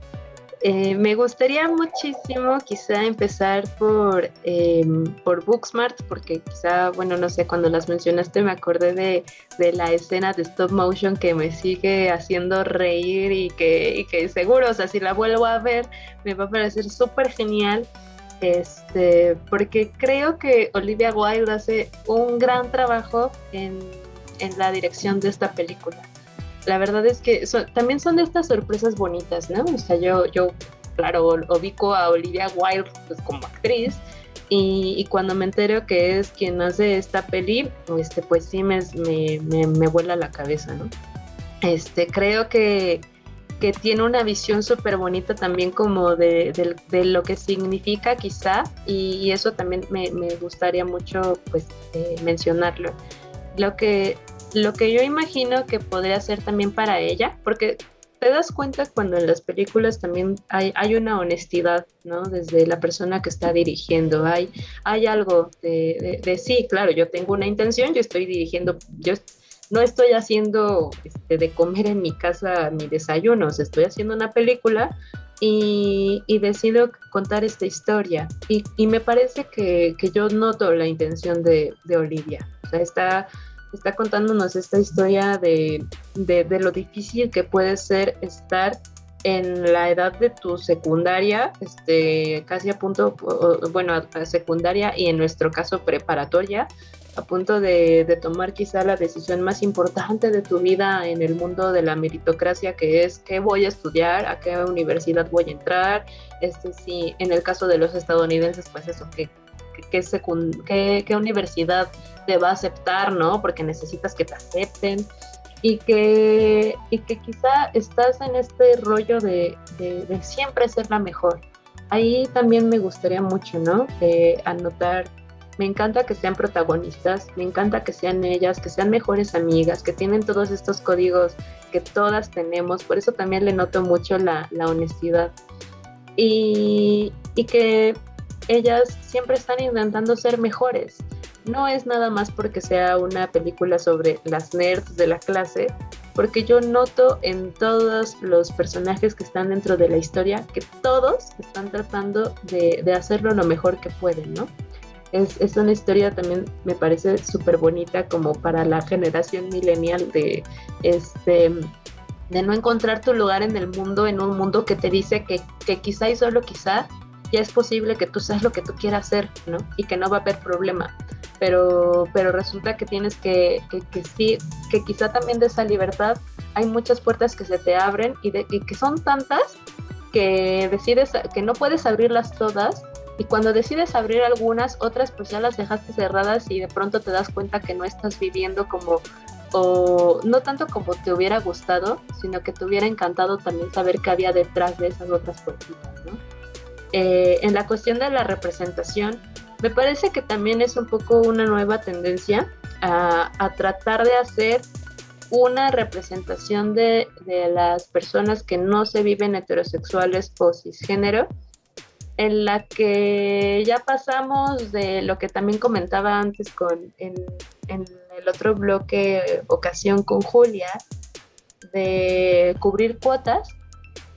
Eh, me gustaría muchísimo quizá empezar por, em, por Booksmart, porque quizá, bueno, no sé, cuando las mencionaste me acordé de, de, la escena de stop motion que me sigue haciendo reír y que, y que seguro, o sea, si la vuelvo a ver, me va a parecer súper genial este, porque creo que Olivia Wilde hace un gran trabajo en, la dirección de esta película. La verdad es que también son estas sorpresas bonitas, ¿no? O sea, yo, yo claro, ubico a Olivia Wilde pues, como actriz y, cuando me entero que es quien hace esta peli, este, pues sí me, me, me, me vuela la cabeza, ¿no? Este, creo que que tiene una visión súper bonita también como de, lo que significa quizá y, eso también me, gustaría mucho pues eh, mencionarlo. Lo que, lo que yo imagino que podría ser también para ella, porque te das cuenta cuando en las películas también hay, hay una honestidad, ¿no? Desde la persona que está dirigiendo, hay, hay algo de, de, sí, claro, yo tengo una intención, yo estoy dirigiendo, yo no estoy haciendo este, de comer en mi casa mi desayuno, estoy haciendo una película y, decido contar esta historia. Y, me parece que, yo noto la intención de, Olivia. O sea, está, está contándonos esta historia de, lo difícil que puede ser estar en la edad de tu secundaria, este, casi a punto, bueno, secundaria y en nuestro caso preparatoria, a punto de, tomar quizá la decisión más importante de tu vida en el mundo de la meritocracia, que es qué voy a estudiar, a qué universidad voy a entrar, este sí, en el caso de los estadounidenses, pues eso, qué, qué, qué, universidad te va a aceptar, ¿no? Porque necesitas que te acepten y que, y que quizá estás en este rollo de, de, siempre ser la mejor. Ahí también me gustaría mucho, ¿no? Eh, anotar me encanta que sean protagonistas, me encanta que sean ellas, que sean mejores amigas, que tienen todos estos códigos que todas tenemos, por eso también le noto mucho la, honestidad. Y, y que ellas siempre están intentando ser mejores. No es nada más porque sea una película sobre las nerds de la clase, porque yo noto en todos los personajes que están dentro de la historia que todos están tratando de, hacerlo lo mejor que pueden, ¿no? es, una historia también me parece súper bonita como para la generación millennial de este de no encontrar tu lugar en el mundo, en un mundo que te dice que, quizá y solo quizá ya es posible que tú seas lo que tú quieras hacer, ¿no? Y que no va a haber problema. Pero, pero resulta que tienes que, que, sí, que quizá también de esa libertad hay muchas puertas que se te abren y, de, y que son tantas que decides que no puedes abrirlas todas y cuando decides abrir algunas, otras pues ya las dejaste cerradas y de pronto te das cuenta que no estás viviendo como, o no tanto como te hubiera gustado, sino que te hubiera encantado también saber qué había detrás de esas otras puertitas, ¿no? Eh, en la cuestión de la representación, me parece que también es un poco una nueva tendencia a, tratar de hacer una representación de, las personas que no se viven heterosexuales o cisgénero en la que ya pasamos de lo que también comentaba antes con, en el otro bloque, ocasión con Julia, de cubrir cuotas,